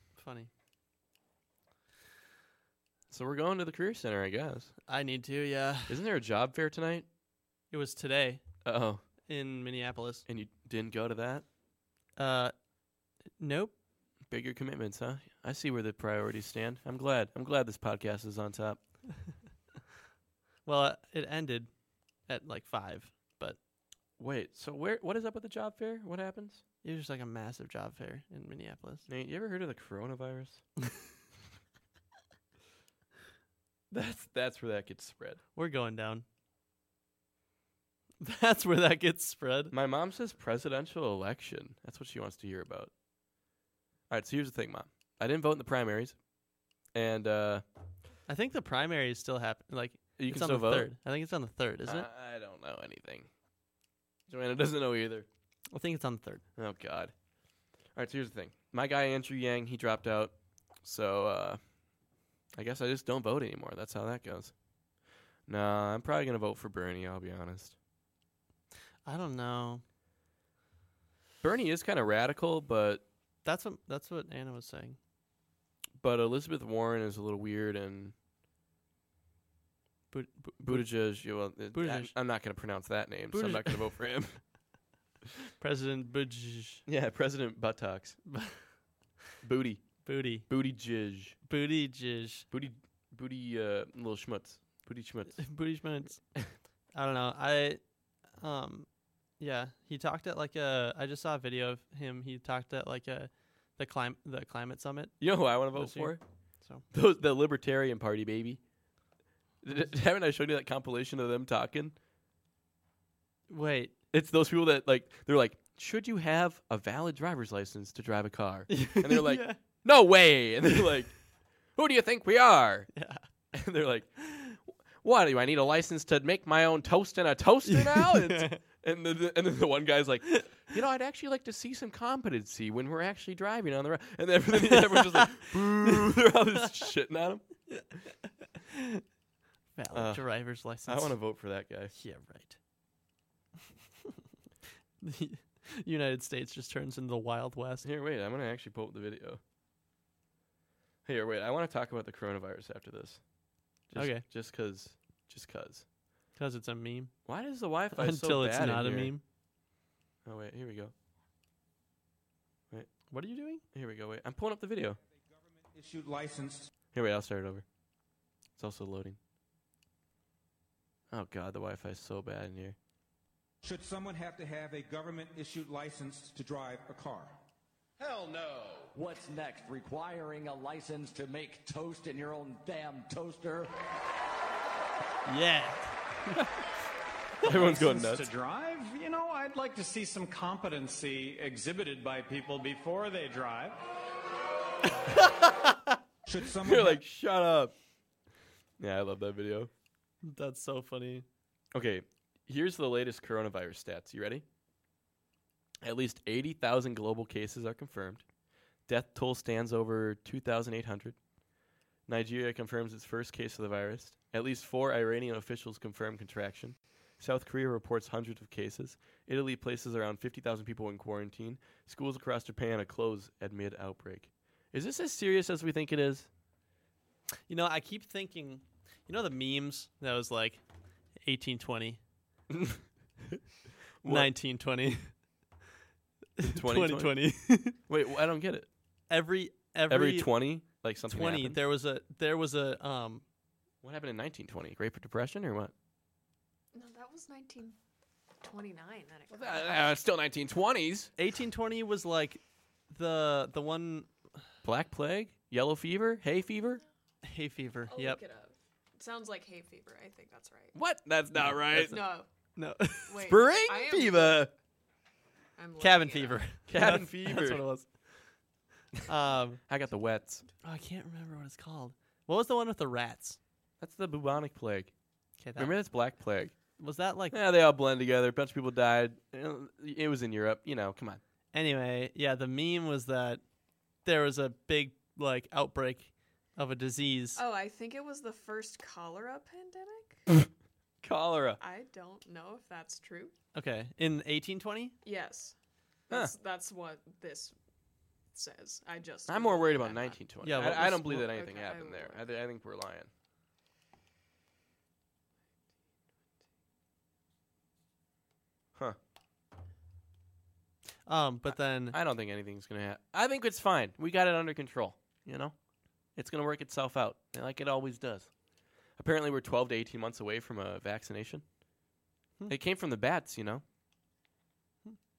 Funny. So we're going to the career center, I guess. I need to. Yeah, Isn't there a job fair tonight? it was today Oh, in Minneapolis. and you didn't go to that? Uh, nope. Bigger commitments, huh? I see where the priorities stand. I'm glad. I'm glad this podcast is on top. Well, uh, it ended at like five. Wait, so where? What is up with the job fair? What happens? It was just like a massive job fair in Minneapolis. Nate, you ever heard of the coronavirus? that's that's where that gets spread. We're going down. That's where that gets spread. My mom says presidential election. That's what she wants to hear about. All right, so here's the thing, mom. I didn't vote in the primaries, and uh, I think the primary is still happening. Like you it's can on still the vote. Uh. third. I think it's on the third, isn't it? I, I don't know anything. Joanna doesn't know either. I think it's on the third. Oh God. All right, so here's the thing. My guy Andrew Yang, he dropped out, so uh, I guess I just don't vote anymore. That's how that goes. Nah, I'm probably gonna vote for Bernie. I'll be honest. I don't know. Bernie is kind of radical, but That's what that's what Anna was saying. but Elizabeth Warren is a little weird, and But, but Buttigieg. You well, it- Buttigieg. I, am not gonna pronounce that name, so I'm not gonna vote for him. President Buj yeah, President Buttocks, booty, Booty booty jizz, Booty Jish booty, booty, uh, little schmutz, booty schmutz. Booty Schmutz. I don't know. I um yeah, he talked at like a I just saw a video of him. He talked at like a the clim- the climate summit. You know who I want to vote Let's see. for? So Those the Libertarian Party, baby. Did- haven't I showed you that compilation of them talking? wait, It's those people that like they're like, should you have a valid driver's license to drive a car? And they're like, yeah. no way. And they're like, who do you think we are? Yeah. And they're like, what do I need a license to make my own toast in a toaster now? And, it's- and, the, the- and then the one guy's like, you know, I'd actually like to see some competency when we're actually driving on the road. And then everyone- everyone's just like, boo, they're all just shitting on him. valid Uh, driver's license. I want to vote for that guy. Yeah, right. the United States just turns into the Wild West. Here, wait, I'm going to actually pull up the video. Here, wait, I want to talk about the coronavirus after this. Just, Okay. Just because. Just because. Because it's a meme. Why does the Wi-Fi so Until it's bad in not a here? meme. Oh wait, here we go. What are you doing? Here we go. Wait, I'm pulling up the video. issued license. Here, wait, I'll start it over. It's also loading. Oh god, the Wi-Fi is so bad in here. Should someone have to have a government issued license to drive a car? Hell no. What's next? Requiring a license to make toast in your own damn toaster? Yeah. Everyone's going License nuts. To drive, you know, I'd like to see some competency exhibited by people before they drive. Should someone You're have- like, shut up. Yeah, I love that video. That's so funny. Okay, here's the latest coronavirus stats. You ready? At least 80,000 global cases are confirmed. Death toll stands over 2,800. Nigeria confirms its first case of the virus. At least four Iranian officials confirm contraction. South Korea reports hundreds of cases. Italy places around 50,000 people in quarantine. Schools across Japan are closed amid outbreak. Is this as serious as we think it is? You know, I keep thinking, you know, the memes that was like 1820, 1920, 2020? 2020. Wait, wh- I don't get it. every every, Every, 20? Like something 20 happened? there was a there was a um What happened in 1920? Great Depression or what? No, that was 1929 that it got. Uh, still 1920s. 1820 was like the the one Black Plague, Yellow Fever, Hay Fever. hay fever. I'll yep. look it up. Sounds like hay fever. I think that's right. What? That's not right. No, No. wait. Spring I am- Fever. I'm looking Cabin it fever. up. Cabin That's- That's what it Fever. was. Um I got the wets. oh, I can't remember what it's called. What was the one with the rats? That's the bubonic plague. Okay, that, Remember that's Black Plague. was that like Yeah, they all blend together. A bunch of people died. Uh, It was in Europe. You know, come on. anyway, yeah, the meme was that there was a big like outbreak of a disease. Oh, I think it was the first cholera Mm. pandemic. Cholera. I don't know if that's true. Okay, in 1820? Yes, Huh. that's, that's what this says. I just. I'm more worried Googled about that. 1920. Yeah, Yeah, what I, I was- don't believe what- that anything okay, I happened will there. look. I, th- I think we're lying. Huh. Um, but then I don't think anything's gonna happen. I think it's fine. We got it under control. You know, it's gonna work itself out like it always does. Apparently, we're 12 to 18 months away from a vaccination. Hmm. It came from the bats, you know.